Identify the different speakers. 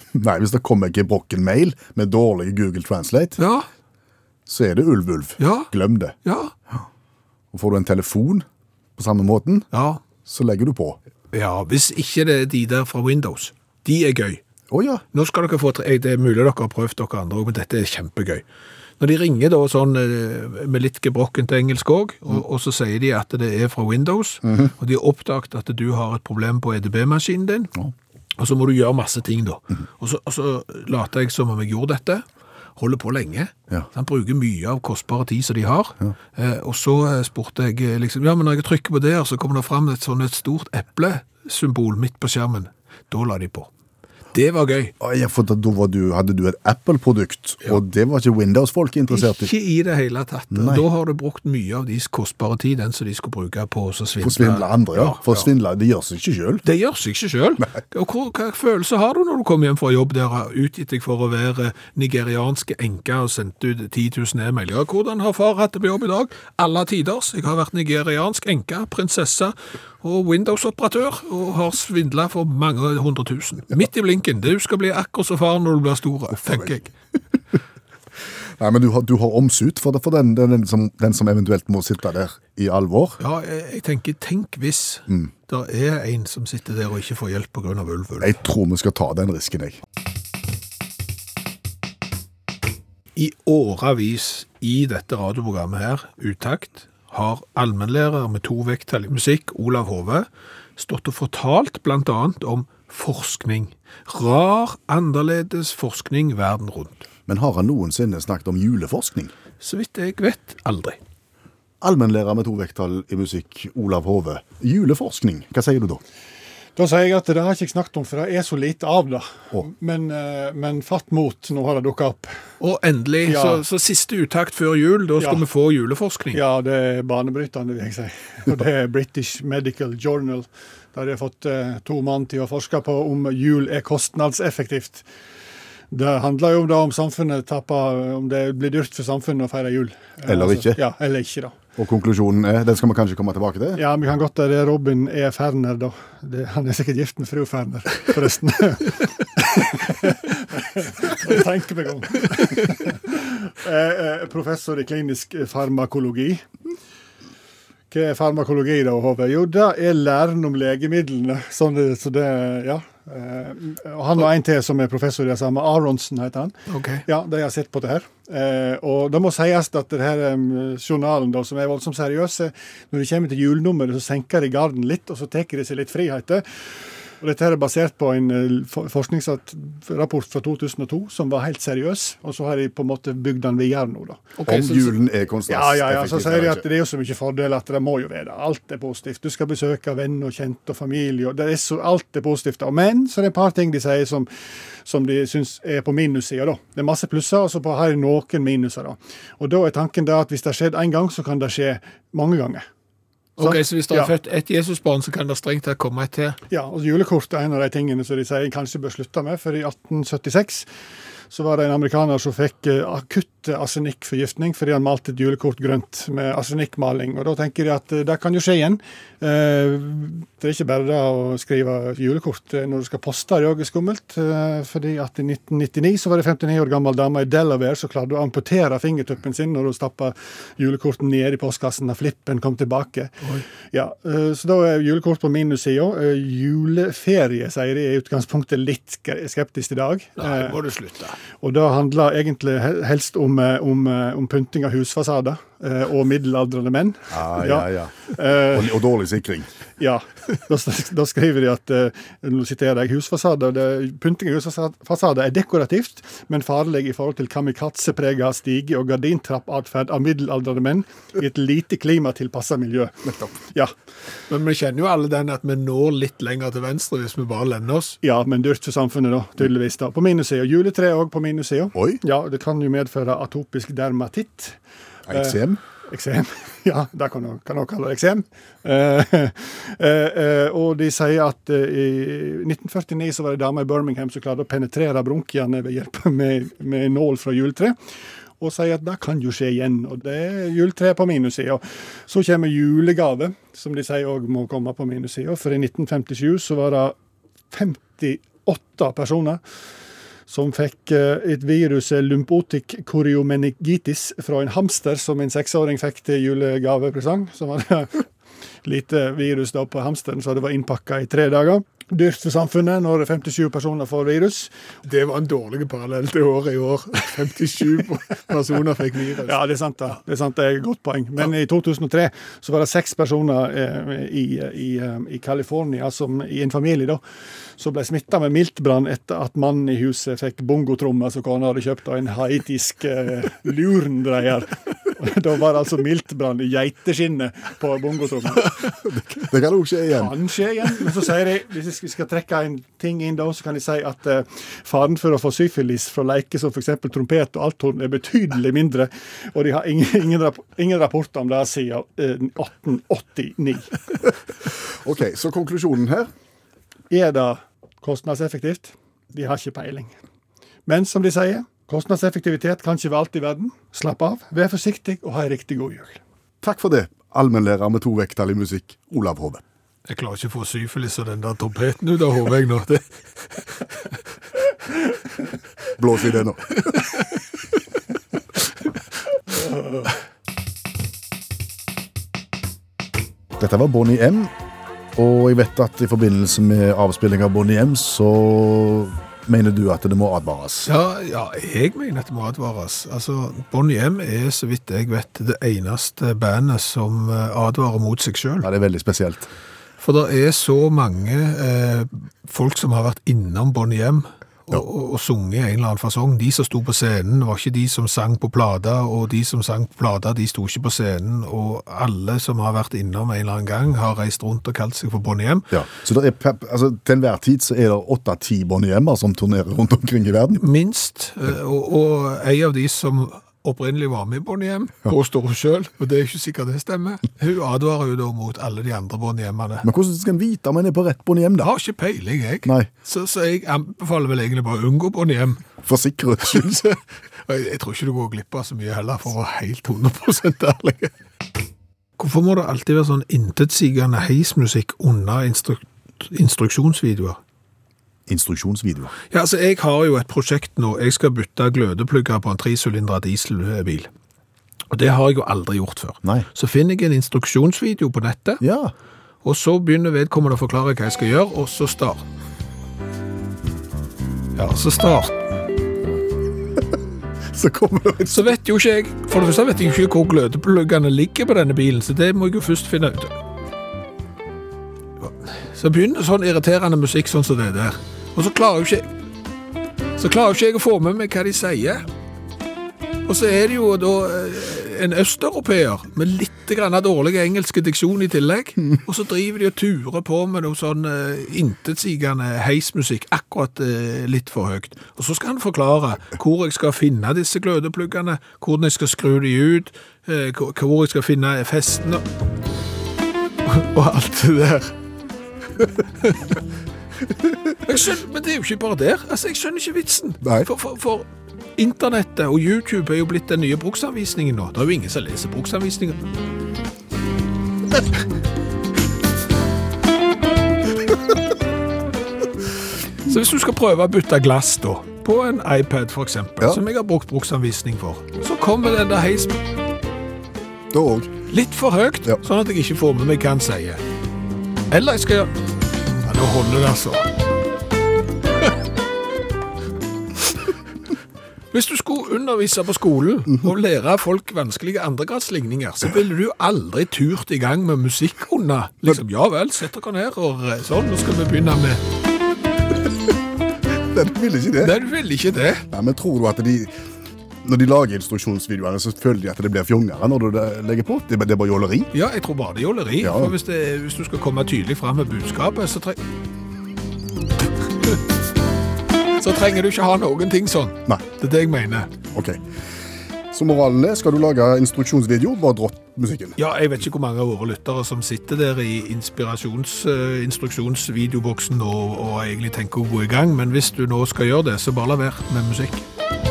Speaker 1: Nei, hvis det kommer ikke brokken mail med dårlig Google Translate,
Speaker 2: Ja,
Speaker 1: så er det ulv-ulv.
Speaker 2: Ja.
Speaker 1: Glem det.
Speaker 2: ja,
Speaker 1: Og får du en telefon på samme måten,
Speaker 2: ja.
Speaker 1: så legger du på.
Speaker 2: Ja, hvis ikke det er de der fra Windows, de er gøy.
Speaker 1: Å ja,
Speaker 2: Nå skal dere få, tre- jeg- det er mulig dere har prøvd dere andre også, men dette er kjempegøy. Når de ringer da sånn eh, med litt gebrokken til engelsk òg, og, og så sier de at det er fra Windows, og de har oppdaget at du har et problem på EDB-maskinen din, og så må du gjøre masse ting da. Og, så, og så later jeg som om jeg gjorde dette, holder på lenge.
Speaker 1: Ja.
Speaker 2: Så Han bruker mye av kostbare tid som de har. Eh, og så eh, spurte jeg eh, liksom, ja, men når jeg trykker på det her, så kommer det fram et sånn et stort eplesymbol midt på skjermen. Da la de på. Det var gøy.
Speaker 1: Å, ja, for da da var du, hadde du et Apple-produkt, og det var ikke Windows-folk interessert i.
Speaker 2: Ikke i det hele tatt.
Speaker 1: Nei.
Speaker 2: Da har du brukt mye av deres kostbare tid, den som de skulle bruke på å svindle.
Speaker 1: For å svindle andre, ja. For å
Speaker 2: ja.
Speaker 1: svindle, det gjør seg ikke sjøl.
Speaker 2: Det gjør seg ikke sjøl. Hva, hva følelse har du når du kommer hjem fra jobb der har utgitt deg for å være nigerianske enke og sendt ut 10 000 e-mailer? Hvordan har far hatt det på jobb i dag? Alle tiders. Jeg har vært nigeriansk enke, prinsesse og Windows-operatør, og har svindla for mange hundre tusen. Midt i blinken. Du skal bli akkurat som far når du blir stor, tenker jeg.
Speaker 1: Nei, men du har, du har omsut for, det, for den, den, den, som, den som eventuelt må sitte der i alvor.
Speaker 2: Ja, jeg, jeg tenker, tenk hvis
Speaker 3: Mm.
Speaker 2: det er en som sitter der og ikke får hjelp på grunn av ulv. ulv.
Speaker 1: Jeg tror vi skal ta den risken, jeg.
Speaker 2: I åravis i dette radioprogrammet her, Utakt, har allmennlærer med to vekttall i musikk, Olav Hove, stått og fortalt blant annet om forskning. Rar, annerledes forskning verden rundt.
Speaker 1: Men har han noensinne snakket om juleforskning?
Speaker 2: Så vidt jeg vet, aldri.
Speaker 1: Allmennlærer med to vekttall i musikk, Olav Hove. Juleforskning, hva sier du da?
Speaker 3: Da sier jeg at det har jeg ikke snakket om, for det er så lite av det.
Speaker 1: Å.
Speaker 3: Men, eh, men fatt mot, nå har det dukka opp.
Speaker 2: Og endelig,
Speaker 3: Ja.
Speaker 2: så, så siste uttakt før jul, da skal
Speaker 3: Ja.
Speaker 2: vi få juleforskning.
Speaker 3: Ja, det er banebrytende, vil jeg si. Og det er British Medical Journal. Der de har fått eh, to mann til å forske på om jul er kostnadseffektivt. Det handler jo om det om samfunnet tapper, om det blir dyrt for samfunnet å feire jul. Eh,
Speaker 1: Eller ikke.
Speaker 3: Ja, eller ikke, da.
Speaker 1: Og konklusjonen er, den skal vi kanskje komme tilbake til?
Speaker 3: Ja, vi kan godt det er Robin E. Ferner, da. Det, han er sikkert gift med fru Ferner, forresten. Jeg tenker meg om. Eh, eh, Professor i klinisk farmakologi. Hva er farmakologi, da, Håve? Jo, det er læren om legemidlene. Sånn, det- så det, ja. Eh, og han og en til som er professor i det samme, Aronsen heter han.
Speaker 2: Ok.
Speaker 3: Ja, de har sett på det her. Eh, og det må sies at det her em, journalen, da, som er voldsomt seriøs, eh, når det kommer til julenummeret, så senker de garden litt, og så tar de seg litt friheter. Og dette her er basert på en eh, for- forskningsrapport fra 2002 som var helt seriøs, og så har de på en måte bygd den videre nå, da.
Speaker 2: Ok,
Speaker 1: Om
Speaker 2: så-
Speaker 1: julen er
Speaker 3: Ja, ja, ja,
Speaker 1: kostnadseffektiv
Speaker 3: så sier de
Speaker 1: eller
Speaker 3: at
Speaker 1: ikke?
Speaker 3: det er jo så mye fordeler at det må jo være det. Alt er positivt. Du skal besøke venner og kjente og familie, og det er så, alt er positivt. Og Men så er det et par ting de sier som, som de syns er på minussida, da. Det er masse plusser, og så på- har de noen minuser, da. Og da er tanken det at hvis det har skjedd én gang, så kan det skje mange ganger.
Speaker 2: Ok,
Speaker 3: Sant?
Speaker 2: Så hvis det er
Speaker 3: Ja.
Speaker 2: født ett Jesusbarn, så kan det strengt tatt komme et til?
Speaker 3: Ja, altså Julekort er en av de tingene som de sier jeg kanskje bør slutte med. For i 1876 så var det en amerikaner som fikk eh, akutt arsenikkforgiftning fordi han malte et julekort grønt med arsenikkmaling. Og da tenker de at eh, det kan jo skje igjen. Eh, Det er ikke bare det å skrive julekort eh, når du skal poste, det er også skummelt. eh, Fordi at i 1999 så var det 59 år gammel dame i Delaware som klarte å amputere fingertuppen sin når hun stappa julekorten ned i postkassen da flippen kom tilbake. Ja, eh, så da er julekort på minussida. Eh, Juleferie, sier de, er i utgangspunktet litt ske- skeptisk i dag.
Speaker 2: Nei,
Speaker 3: Eh,
Speaker 2: må du slutte.
Speaker 3: og det handler egentlig he- helst om, eh, om, eh, om pynting av husfasader eh, og middelaldrende menn.
Speaker 1: Ja, ja, ja.
Speaker 3: Eh,
Speaker 1: Og, og dårlig sikring.
Speaker 3: ja. Da, s- da skriver de at eh, nå siterer jeg, husfasader, det, pynting av husfasader er dekorativt, men farlig i forhold til kamikazeprega stige- og gardintrappatferd av middelaldrende menn i et lite klimatilpassa miljø. Ja.
Speaker 2: Men vi kjenner jo alle den at vi når litt lenger til venstre hvis vi bare lender oss.
Speaker 3: Ja, men dyrt for samfunnet, da, tydeligvis. da. På minussida. Juletre òg på minussida.
Speaker 1: Oi.
Speaker 3: Ja, det kan jo medføre atopisk dermatitt.
Speaker 1: Eksem.
Speaker 3: Eksem. Ja, det kan man kan også kalle det eksem. Eh, eh, eh, og de sier at eh, i 1949 så var det ei dame i Birmingham som klarte å penetrere bronkiene ved hjelp med, med nål fra juletre. Og sier at det kan jo skje igjen, og det er juletre på minussida. Så kommer julegave, som de sier òg må komme på minussida. For i 1957 så var det 58 personer som fikk eh, et virus, eh, lumpotic choriomeningitis, fra en hamster som en seksåring fikk til julegavepresang. Så var det lite virus da på hamsteren, så det var innpakka i tre dager. Dyrt for samfunnet når 57 personer får virus.
Speaker 2: Det var en dårlig parallell til året i år. 57 personer fikk virus.
Speaker 3: Ja, det er sant. da. Det er sant, det er et godt poeng. Men i 2003 så var det seks personer eh, i, i, eh, i California, som i en familie, da, som ble smitta med miltbrann etter at mannen i huset fikk bongotrommer som kona hadde kjøpt av en haitisk eh, lurendreier. Da var det altså miltbrann i geiteskinnet på bongotrommen.
Speaker 1: Det kan òg skje igjen.
Speaker 3: Kan skje igjen. Men så sier de, hvis vi skal trekke en ting inn da, så kan de si at eh, faren for å få syfilis fra leker som f.eks. trompet og althorn er betydelig mindre, og de har ingen, ingen, rapp ingen rapporter om det siden eh, 1889.
Speaker 1: Ok, Så konklusjonen her
Speaker 3: Er det kostnadseffektivt? De har ikke peiling. Men som de sier, kostnadseffektivitet kan ikke være alt i verden. Slapp av, vær forsiktig og ha ei riktig god jul.
Speaker 1: Takk for det, allmennlærer med to vekttall i musikk, Olav Hove.
Speaker 2: Jeg klarer ikke å få syfilis og den der trompeten ut av hodet jeg nå. Det,
Speaker 1: Blås i det nå. Dette var Bonnie M, og jeg vet at i forbindelse med avspilling av Bonnie M, så mener du at det må advares.
Speaker 2: ja, ja, jeg mener at det må advares. Altså, Bonnie M er, så vidt jeg vet, det eneste bandet som eh, advarer mot seg sjøl.
Speaker 1: Ja, det er veldig spesielt.
Speaker 2: For det er så mange eh, folk som har vært innom Bonnie M og, og, og sunget en eller annen fasong. De som sto på scenen, var ikke de som sang på plata, og de som sang på plata, de sto ikke på scenen. Og alle som har vært innom en eller annen gang, har reist rundt og kalt seg for Bonnie M.
Speaker 1: Ja. Så det er, pep- altså, til enhver tid så er det åtte-ti Bonnie M-er som turnerer rundt omkring i verden.
Speaker 2: Minst. eh, Og, og en av de som opprinnelig var med i Bonnie M, påstår hun sjøl, og det er ikke sikkert det stemmer. Hun advarer jo da mot alle de andre Bonnie M-ene.
Speaker 1: Men hvordan skal en vite om en er på rett Bonnie M,
Speaker 2: Jeg
Speaker 1: da?
Speaker 2: har ikke peiling, jeg.
Speaker 1: Nei.
Speaker 2: Så, så jeg anbefaler vel egentlig bare å unngå Bonnie M.
Speaker 1: For sikkerhets skyld.
Speaker 2: Så- og Jeg jeg tror ikke du går glipp av så mye heller, for å være helt 100 ærlig. Hvorfor må det alltid være sånn intetsigende heismusikk under instruk instruksjonsvideoer?
Speaker 1: Instruksjonsvideoer.
Speaker 2: Ja, altså, Jeg har jo et prosjekt nå. Jeg skal bytte glødeplugger på en tresylindra dieselbil. Og Det har jeg jo aldri gjort før.
Speaker 1: Nei.
Speaker 2: Så finner jeg en instruksjonsvideo på nettet,
Speaker 1: Ja.
Speaker 2: og så begynner vedkommende å forklare hva jeg skal gjøre, og så start. Ja, så start.
Speaker 1: Så kommer det
Speaker 2: så vet jo ikke jeg For det første vet jeg ikke hvor glødepluggene ligger på denne bilen, så det må jeg jo først finne ut. Så begynner sånn irriterende musikk sånn som det der. Og så klarer jo ikke Så klarer jo ikke jeg å få med meg hva de sier. Og så er det jo da eh, en østeuropeer med litt grann av dårlig engelsk diksjon i tillegg. Og så driver de og turer på med noe sånn eh, intetsigende heismusikk akkurat eh, litt for høyt. Og så skal han forklare hvor jeg skal finne disse glødepluggene, hvordan jeg skal skru de ut, eh, hvor hvor jeg skal finne festene. og alt det der. Jeg skjønner, men det er jo ikke bare der. Altså, Jeg skjønner ikke vitsen.
Speaker 1: Nei.
Speaker 2: For, for, for internettet og YouTube er jo blitt den nye bruksanvisningen nå. Det er jo ingen som leser bruksanvisningen. Så hvis du skal prøve å bytte glass da, på en iPad for eksempel,
Speaker 1: Ja.
Speaker 2: som jeg har brukt bruksanvisning for, så kommer den der heisen
Speaker 1: Da òg.
Speaker 2: litt for høyt,
Speaker 1: Ja.
Speaker 2: sånn at jeg ikke får med meg hva han sier. Eller jeg skal gjøre Ja, nå holder det, altså. Hvis du skulle undervise på skolen og lære folk vanskelige andregradsligninger, så ville du jo aldri turt i gang med musikk under. Liksom, ja vel, sett dere ned og eh, sånn, nå skal vi begynne med
Speaker 1: Den ville ikke det.
Speaker 2: Nei, du ville ikke det.
Speaker 1: Nei, men tror du at de Når de lager instruksjonsvideoene, så føler de at det blir fjongere når du det- legger på? Det, er bare- det er bare jåleri.
Speaker 2: Ja, jeg tror bare det er jåleri.
Speaker 1: Ja.
Speaker 2: For hvis, det, hvis du skal komme tydelig fram med budskapet, så trenger Så trenger du ikke ha noen ting sånn.
Speaker 1: Nei.
Speaker 2: Det er det jeg mener.
Speaker 1: OK. Så moralen er, skal du lage instruksjonsvideo, bare dropp musikken.
Speaker 2: Ja, jeg vet ikke hvor mange av våre lyttere som sitter der i inspirasjons, eh, instruksjonsvideoboksen og, og egentlig tenker å gå i gang, men hvis du nå skal gjøre det, så bare la være med musikk.